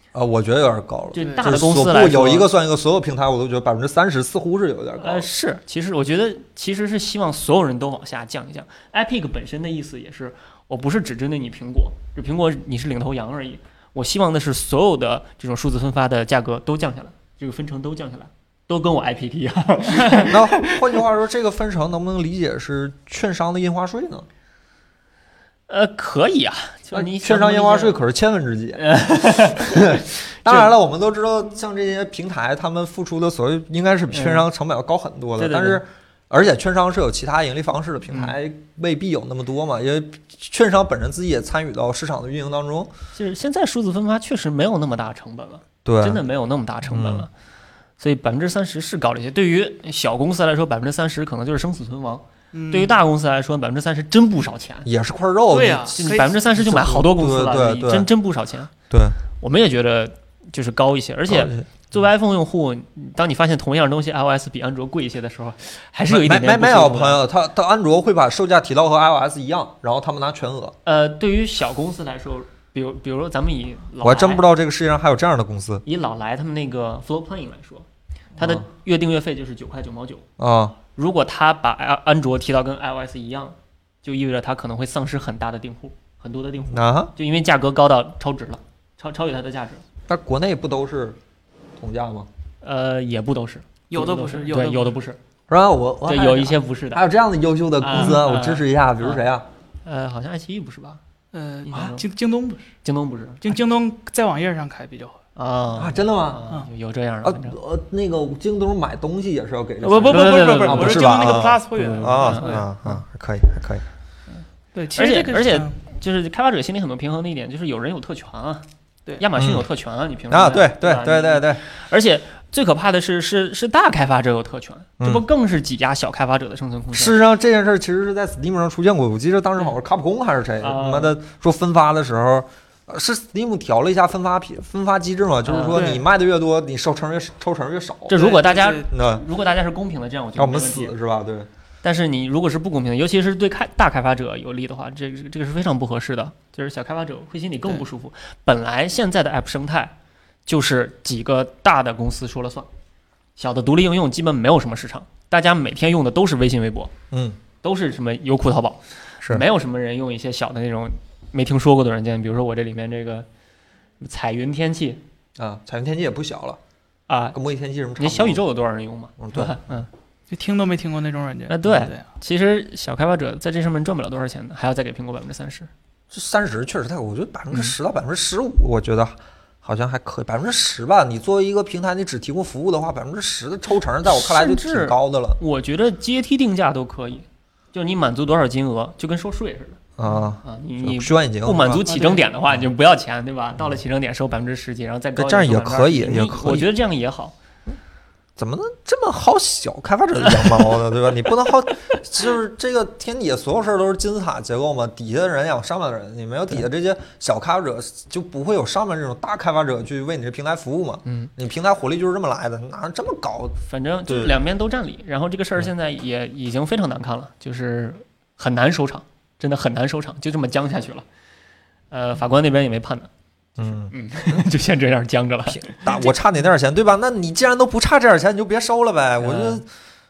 啊，我觉得有点高了。就对大就的是公所司部来有说一个算一个，所有平台我都觉得百分之三十似乎是有点高呃了。是，其实我觉得其实是希望所有人都往下降一降。Epic 本身的意思也是，我不是只针对你苹果，就苹果你是领头羊而已。我希望的是所有的这种数字分发的价格都降下来，这个分成都降下来，都跟我 IPP 一样。那换句话说，这个分成能不能理解是券商的印花税呢？呃，可以啊，就那你券想商怎么印理花解税可是千分之几。啊 当然了，我们都知道，像这些平台，他们付出的所谓应该是比券商成本要高很多的。嗯对对但是，而且券商是有其他盈利方式的，平台未必有那么多嘛，因为券商本身自己也参与到市场的运营当中。就是现在数字分发确实没有那么大成本了。对嗯真的没有那么大成本了。所以百分之三十是高了一些，对于小公司来说，百分之三十可能就是生死存亡；嗯对于大公司来说，百分之三十真不少钱。也是块肉。对呀啊你就可你以百分之三十就买好多公司了，对对你对真真不少钱。对，我们也觉得就是高一些，而且哦作为 iPhone 用户，当你发现同样东西 iOS 比安卓贵一些的时候，还是有一点没没点没不舒有服的朋。友，他他安卓会把售价提到和 iOS 一样，然后他们拿全额。呃，对于小公司来说，比如比如说咱们以老我还真不来知道这个世界上还有这样的公司以老来他们那个 Flow Plan 来说，它的啊月订阅费就是九块九毛九。啊！如果他把安安卓提到跟 iOS 一样，就意味着他可能会丧失很大的订户，很多的订户，啊，就因为价格高到超值了，超超越它的价值了。但国内不都是同价吗？呃，也不都是，有的不是，是，对，有的的不不是，啊是吧？我我对，还有一些不是的还。有这样的优秀的公司，啊我支持一下。比如谁啊？呃，好像爱奇艺不是吧？呃一分啊钟，京京东不是，京东不是京京东在网页上开比较好。啊啊，真的吗？啊，有有这样的，啊反正，呃呃，那个京东买东西也是要给这不不不不对对对不对不，不我是说京吧东那个啊 Plus 会员对啊对啊啊，还可以，还可以。对，其而实且这个而且嗯就是开发者心里很不平衡的一点，就是有人有特权啊。对亚马嗯逊有特权啊，你凭什么啊，呀？对对对吧对对。对，你而且最可怕的是，是是大开发者有特权，嗯这不更是挤压小开发者的生存空间？事实上这件事儿其实是在 Steam 上出现过，我记得当时好像是卡普空还是谁，啊他妈的说分发的时候。呃是 Steam 调了一下分发批分发机制嘛，就是说对你卖的越多，你收成越抽成越少。啊这如果大家对对那如果大家是公平的，这样我觉得啊让我们没问题死。是吧？对，但是你如果是不公平的，尤其是对开大开发者有利的话，这个这个是非常不合适的，就是小开发者会心里更不舒服。本来现在的 App 生态就是几个大的公司说了算，小的独立应用基本没有什么市场，大家每天用的都是微信、微博，嗯，都是什么优酷、淘宝。是没有什么人用一些小的那种没听说过的软件，比如说我这里面这个彩云天气啊，彩云天气也不小了，啊，跟模拟天气什么差不你多。小宇，宙有多少人用嘛？嗯，对对，吧？ 嗯，就听都没听过那种软件啊对对其实小开发者在这上面赚不了多少钱的，还要再给苹果百分之三十。这三十确实太，我觉得百分嗯之十到百分之十五，我觉得好像还可以，百分之十吧。你作为一个平台，你只提供服务的话，百分之十的抽成，在我看来就甚至挺高的了我觉得阶梯定价都可以，就是你满足多少金额，就跟收税啊。似的啊，你就你。虚幻引擎不满足是起征点的话，你就不要钱，对吧？到了起征点收百分之十几，然后再高一啊这样点也收可以20%也你可以我觉得这样也好。吧怎么能这么薅小开发者的羊毛呢？对吧？你不能薅，就是这个天底下所有事儿都是金字塔结构嘛，底下的人养上面的人，你没有底下这些小开发者，就不会有上面这种大开发者去为你这平台服务嘛。嗯，你平台活力就是这么来的，哪这么搞？反正就是对嗯两边都占理。然后这个事儿现在也已经非常难看了，就是很难收场，真的很难收场，就这么僵下去了。呃，法官那边也没判呢， 嗯，就先这样僵着了。大我差你那点钱，对吧？那你既然都不差这点钱，你就别收了呗。我觉得